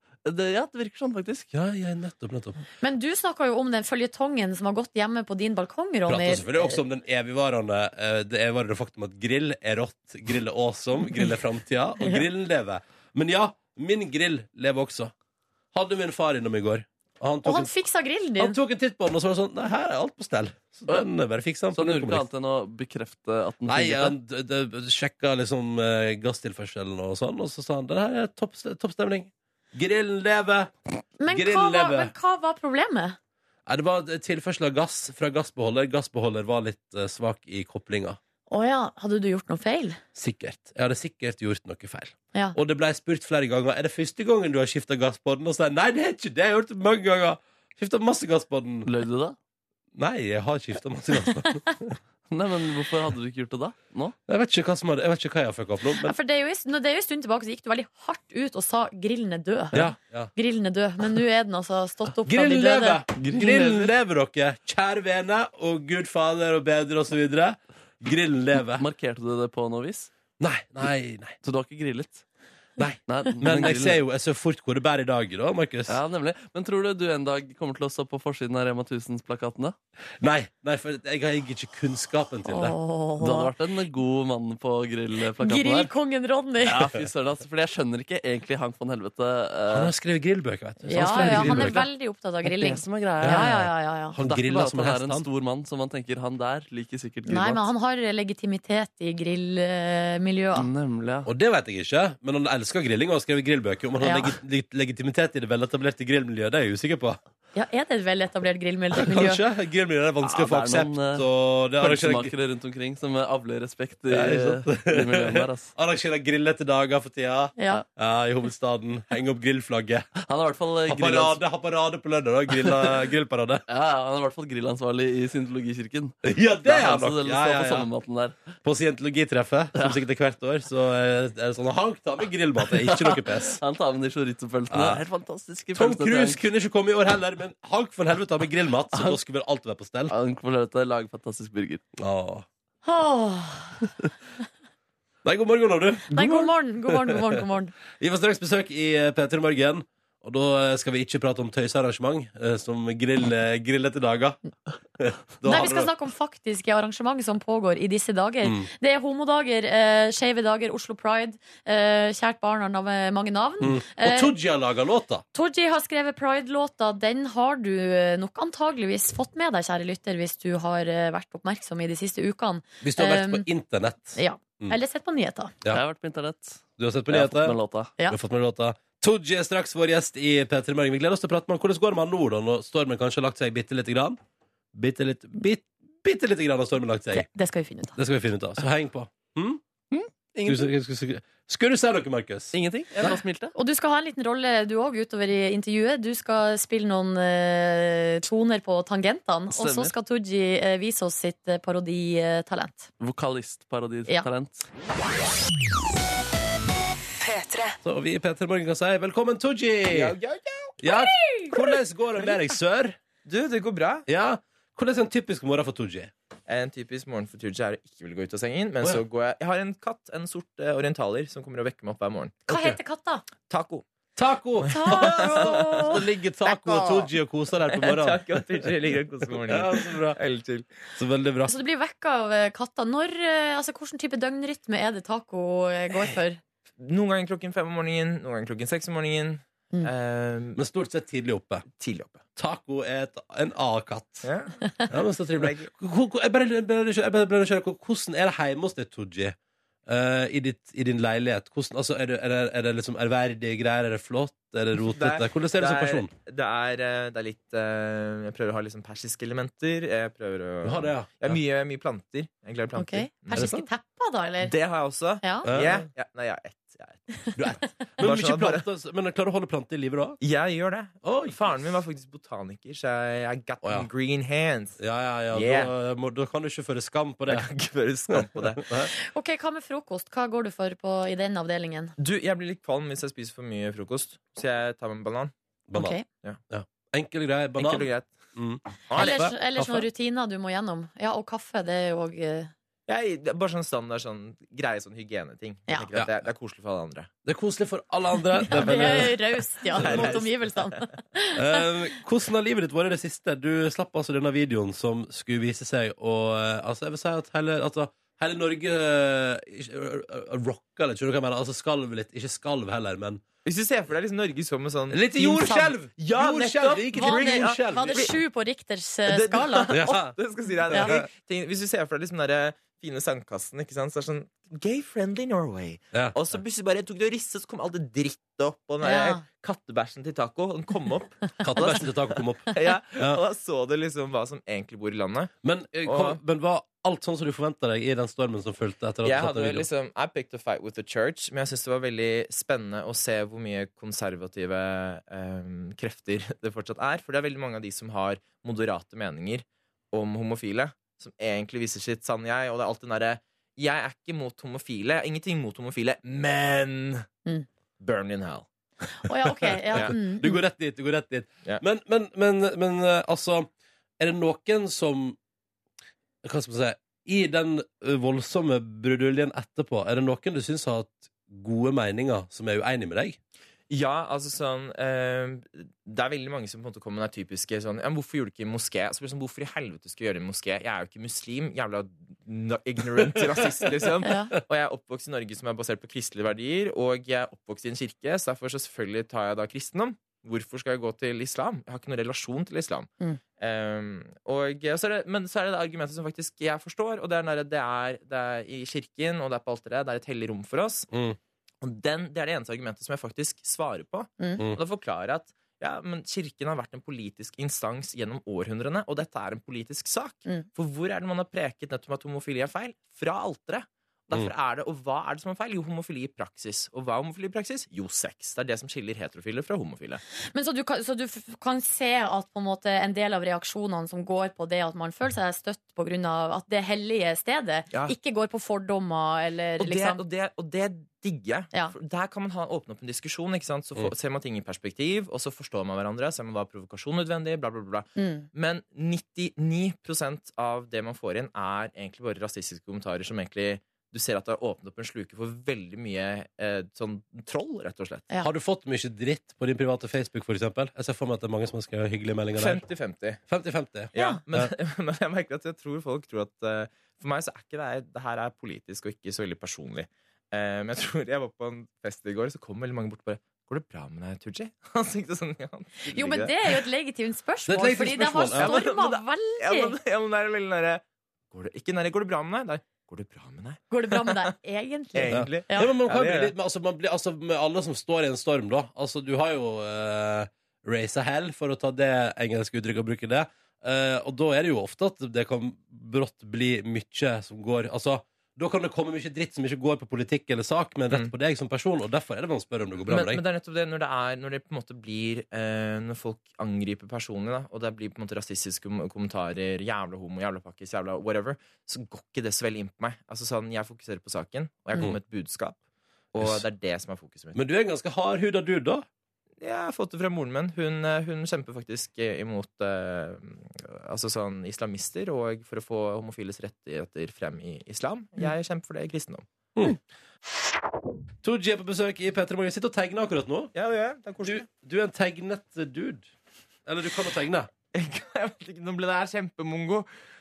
Det, ja, det virker sånn, faktisk. Ja, ja, nettopp, nettopp. Men du snakka jo om den føljetongen som har gått hjemme på din balkong, Ronny. Prater selvfølgelig også om den evigvarende eh, Det evigvarende faktum at grill er rått, grill er awesome, grill er framtida, og grillen lever. Men ja, min grill lever også. Hadde min far innom i går. Og han Og tok, han fiksa grillen en, han din. tok en titt på den, og så var det sånn Nei, her er alt på stell. Så den eh, bare fiksa han. Så på han den gjorde ikke kommunikasjonen. annet enn å bekrefte at den Nei, fungerte. han d- d- sjekka liksom eh, gasstilførselen og sånn, og så sa han den her er topp, toppstemning. Grillen lever! Men hva, grillen var, lever. men hva var problemet? Nei, det var tilførsel av gass fra gassbeholder. Gassbeholder var litt eh, svak i koblinga. Å ja, hadde du gjort noe feil? Sikkert. Jeg hadde sikkert gjort noe feil. Ja. Og det blei spurt flere ganger Er det første gangen du har skifta gass på den. Og så sa jeg nei, det er ikke det. Jeg har gjort det mange ganger. Skifta masse gass på den. Løy du da? Nei, jeg har skifta masse gass på den. Nei, men hvorfor hadde du ikke gjort det da? Nå? Jeg vet ikke hva, som hadde, jeg, vet ikke hva jeg har fucka opp nå, Ja, men for det er, jo, en- når det er jo en stund tilbake så gikk du veldig hardt ut og sa 'grillen er død'. ja, ja. Grillen er død, men nå er den altså stått opp fra de Grillen døde. lever! Grillen lever, dere! Kjære vene og gud fader og bedre og så videre. Grillen lever. Markerte du det på noe vis? Nei, nei, nei. Så du har ikke grillet? nei. Nei, Men jeg grillen- ser jo jeg ser fort hvor det bærer i dag, da, Markus. Ja, nemlig. Men tror du du en dag kommer til å stå på forsiden av Rema 1000-plakaten? da? Nei, nei, for jeg har ikke kunnskapen til det. Du hadde Åh. vært en god mann på grillplakaten der. Grillkongen Ronny. Ja, fy søren, altså. Fordi jeg skjønner ikke egentlig Hank von Helvete. Han eh, har skrevet grillbøker, vet du. Så Ja, skrev ja, han er grillbøker. veldig opptatt av det er grilling. det som er greia. Ja, ja, ja, ja, ja. Han Det er ikke griller bare at som han hest, er en han. stor mann som man tenker han der liker sikkert Nei, men grillmat. han har legitimitet i grillmiljøet. Nemlig. ja. Og det vet jeg ikke, men han elsker grilling og har skrevet grillbøker. Om han har Ja. legi- leg legitimitet i det veletablerte grillmiljøet, det er jeg usikker på. Ja, er det et veletablert grillmiljø? Kanskje? Grillmiljøet er Ja, vanskelig å få det er aksept. noen, eh, Og det arrangerer, Pølsemakere rundt omkring som avler respekt i, Ja, ikke sant? i miljøet der. Altså. arrangerer grillete dager for tida. Ja. Ja, I hovedstaden. Henge opp grillflagget. Han er i hvert fall eh, Ha grillans- parade, ha parade på lørdag, da. Grilla, grillparade. ja, han er i hvert fall grillansvarlig i Syntologikirken. Ja, det er han han som nok! står Ja, ja, på ja. sommermaten der. På scientologitreffet, som sikkert er hvert år, så er det sånn Hank tar med grillmat. Det er ikke noe pes. Han tar med de chorizo-pølsene. Ja. Helt fantastiske Tom pølsene til Cruise Hank. kunne ikke komme i år heller, men hank for helvete av med grillmat, så da skulle vel alt være på stell. Ank for helvete, lag fantastisk burger. Åh. Åh. Nei, god morgen, Lovdu. Nei, god morgen, god morgen, god morgen. God morgen. Vi får straks besøk i P3 Morgen. Og da eh, skal vi ikke prate om tøysearrangement eh, som grill, eh, grill etter dager. Da Nei, har vi skal du- snakke om faktiske arrangement som pågår i disse dager. Mm. Det er homodager, eh, skeive dager, Oslo Pride. Eh, kjært barn har nav- mange navn. Mm. Og Eh, Tooji har laga låta. Tooji har skrevet Pride-låta. Den har du eh, nok antageligvis fått med deg, kjære lytter, hvis du har eh, vært oppmerksom i de siste ukene. Hvis du har vært på Um, internett. Ja. Mm. Eller sett på nyheter. Ja. Jeg har vært på internett. Du har sett på Jeg har fått nyheter. med låta. Ja. Du har fått med låta. Tooji er straks vår gjest i P3 Morgen. Vi gleder oss til å prate med han. Hvordan går det med han nå, da? Når stormen kanskje har lagt seg bitte lite grann? Bitte litt bit, Bitte lite grann har stormen lagt seg. Det, det skal vi finne ut av. Det skal vi finne ut av. Så heng på. Hm? Skulle Ingenting. skulle- skulle- skulle du si noe, Markus? Ingenting. Jeg bare smilte. Og du skal ha en liten rolle du òg utover i intervjuet. Du skal spille noen eh, toner på tangentene. Og så Stemmer. skal Tooji eh, vise oss sitt eh, paroditalent. Vokalistparoditalent. Så vi i P3 Morgen kan si velkommen, Tooji! Ja, hvordan går det med deg, sør? Du, det går bra. Ja, hvordan er en typisk morgen for Tooji? En typisk morgen for Tooji er å ikke ville gå ut av sengen. Men Å, ja. så går jeg Jeg har en katt, en sort eh, orientaler, som kommer og vekker meg opp hver morgen. Hva Ok. heter katta? Taco. Taco! Taco! Så ligger Taco og Tooji og koser der på morgenen. Taco og Tooji ligger og koser på Ja, morgenen. så bra. Veldig chill. Så veldig bra. Så du blir vekka av eh, katta. Når, eh, altså, hvilken type døgnrytme er det taco eh, går for? Noen ganger klokken fem om morgenen, noen ganger klokken seks om morgenen. Mm. Eh, Men stort sett tidlig oppe. tidlig oppe. Taco er et, en A-katt. Ja. Ja, men så trivelig. Legg- Hvor- hvor- Jeg bare jeg bare- jeg bare- bare nysgjerrig på hvordan er det hjemme hos deg, Tooji? Eh, i, ditt- I din leilighet? Hvordan, altså, er, det, er, det, er det liksom ærverdige greier? Er det flott? Er det rotete? Hvordan er du som person? Det er, eh, det er litt eh, Jeg prøver å ha litt sånn persiske elementer. Jeg prøver å Du har det, ja. Jeg har mye, mye planter. Jeg er glad i Ok, planter. Persiske tepper, da, eller? Det har jeg også. Ja. Ja. Ja, ja. Nei, jeg er ett. Jeg, er ett. Du er ett. Men, Bare mye sånn at bare- planter, altså. men klarer du å holde planter i livet da? jeg gjør det. Oi. Faren min var faktisk botaniker, så jeg I got Å, ja. them green hands. Ja, ja, ja. Da, må, da kan du ikke føre skam på det. Jeg kan ikke føre skam på det. Ok, Hva med frokost? Hva går du for på, i den avdelingen? Du, jeg blir litt kvalm hvis jeg spiser for mye frokost, så jeg tar meg en banan. Banan. Ok. Enkel og grei banan. Enkelt og greit. Mm. Ellers, Kaffe? ellers noen Kaffe? rutiner du må gjennom. Ja, Og kaffe. Det er jo eh, òg Jeg, det er bare sånn standard sånn, greie sånn hygieneting. Ja. Jeg tenker at det, er- det er koselig for alle andre. Det er koselig for alle andre. Det ja, er Det veldig- er raust, ja, Det er mot raust. omgivelsene. Eh, hvordan har livet ditt vært i det siste? Du slapp altså denne videoen som skulle vise seg å eh, Altså, jeg vil si at hele, altså, hele Norge eh, ikke- eh, eh, rocka litt, skjønner du hva jeg mener? Altså skalv litt. Ikke skalv heller, men Hvis du ser for deg liksom Norge som en sånn Litt fin jordskjelv! sand- Ja, Jordskjelv! Det nettopp! gikk et Var det, jordskjelv. var det sju på Richters eh, Det- skala? Ja. Åtte, skal jeg si deg. det. Ja. Tenk, hvis du ser for deg liksom den der fine sandkassen, ikke sant? så er det sånn Gay-friendly Norway. Ja. Og så plutselig bare tok det og ristet, så kom all det drittet opp, og den der Ja. kattebæsjen til taco, og den kom opp. Kattebæsj til taco kom opp. ja. Ja. Og da så du liksom hva som egentlig bor i landet. Men, eh, kom, Og- men var alt sånn som du forventa deg i den stormen som fulgte etter at du Jeg satte hadde vel videoen? liksom I picked a fight with the church, men jeg syns det var veldig spennende å se hvor mye konservative em, krefter det fortsatt er. For det er veldig mange av de som har moderate meninger om homofile, som egentlig viser sitt sanne jeg, og det er alt den derre Jeg er ikke mot homofile, jeg har ingenting mot homofile, men Mm. Burn in hell. Å ja, ok. Ja. Ja. Mm. Du går rett dit. du går rett dit Ja. Men, men, men, men eh, altså Er det noen som Hva skal man si I den eh, voldsomme bruduljen etterpå Er det noen du synes har hatt gode meninger Som er uenig med deg? Ja, altså sånn eh, Det er veldig mange som på en måte kommer med den typiske sånn ja, men 'Hvorfor gjorde du ikke en moské?' Så blir det sånn, Hvorfor i helvete skulle jeg gjøre en moské? Jeg er jo ikke muslim. Jævla n- ignorant rasist, liksom. Ja. Og jeg er oppvokst i Norge som er basert på kristelige verdier, og jeg er oppvokst i en kirke, så derfor så selvfølgelig tar jeg da kristendom. Hvorfor skal jeg gå til islam? Jeg har ikke noen relasjon til islam. Mm. Eh, og så er det, men så er det det argumentet som faktisk jeg forstår, og det er den derre det, er- det er i kirken, og det er på alteret, det er et hellig rom for oss. Og den, det er det eneste argumentet som jeg faktisk svarer på. Mm. Mm. Og da forklarer jeg at ja, men kirken har vært en politisk instans gjennom århundrene, og dette er en politisk sak. Mm. For hvor er det man har preket nettopp at homofili er feil? Fra alteret. Derfor er det, Og hva er det som er feil? Jo, homofili i praksis. Og hva er homofili i praksis? Jo, sex. Det er det som skiller heterofile fra homofile. Men så du, kan, så du f- kan se at på en, måte en del av reaksjonene som går på det at man føler seg støtt på grunn av at det hellige stedet Ja. ikke går på fordommer eller Og det, liksom og det, og det digger jeg. Ja. For Der kan man ha, åpne opp en diskusjon. Ikke sant? Så får- ser man ting i perspektiv, og så forstår man hverandre. Ser man hva er provokasjon nødvendig, bla, bla, bla. mm. Men 99 av det man får inn, er egentlig bare rasistiske kommentarer som egentlig du ser at det har åpnet opp en sluke for veldig mye eh, sånn troll, rett og slett. Ja. Har du fått mye dritt på din private Facebook, for eksempel? Jeg ser for meg at det er mange som ønsker hyggelige meldinger der. 50-50. 50-50. Ja, men, men jeg merker at jeg tror folk tror at eh, For meg så er ikke det her- det her er politisk og ikke så veldig personlig. Eh, men jeg tror jeg var på en fest i går, så kom veldig mange bort og bare 'Går det bra med deg, Tooji?' Han tenkte sånn ja, Jo, men det er jo et legitimt spørsmål, Det er et legitimt fordi det har spørsmål, ja. storma Ja, veldig. ja, men, ja, men det er veldig nære går det, Ikke nære 'Går det bra med deg?' Det er 'Går det bra med deg?' Går det bra med deg egentlig? Egentlig. Ja. Ja. men man Ja, kan det bli er litt, men altså, man blir, altså, med alle som står i en storm, da. Altså, du har jo uh, raisa hell, for å ta det engelske uttrykket og bruke det. Eh, og da er det jo ofte at det kan brått bli mye som går Altså, da kan det komme mye dritt som ikke går på politikk eller sak, men Mm. rett på deg som person, og derfor er det vanskelig å spørre om det går bra men, med deg. men det er nettopp det når det, er, når det på en måte blir eh, Når folk angriper personlig, da, og det blir på en måte rasistiske kom kommentarer, jævla homo, jævla pakkis, jævla whatever, så går ikke det så veldig inn på meg. Altså sånn, Jeg fokuserer på saken, og jeg Mm. kommer med et budskap. Og Yes. det er det som er fokuset mitt. Men du er en ganske hardhuda dude, da. Jeg har fått det fra moren min. Hun, eh, hun kjemper faktisk eh, imot eh, altså sånn islamister og for å få homofiles rettigheter frem i islam. Mm. Jeg kjemper for det i kristendom. Tooji er på besøk i P3 Morgen. Sitter og tegner akkurat nå. Ja, det er Du, du er en tegnet dude. Eller du kan å tegne. Jeg vet ikke, Nå ble det her kjempemongo.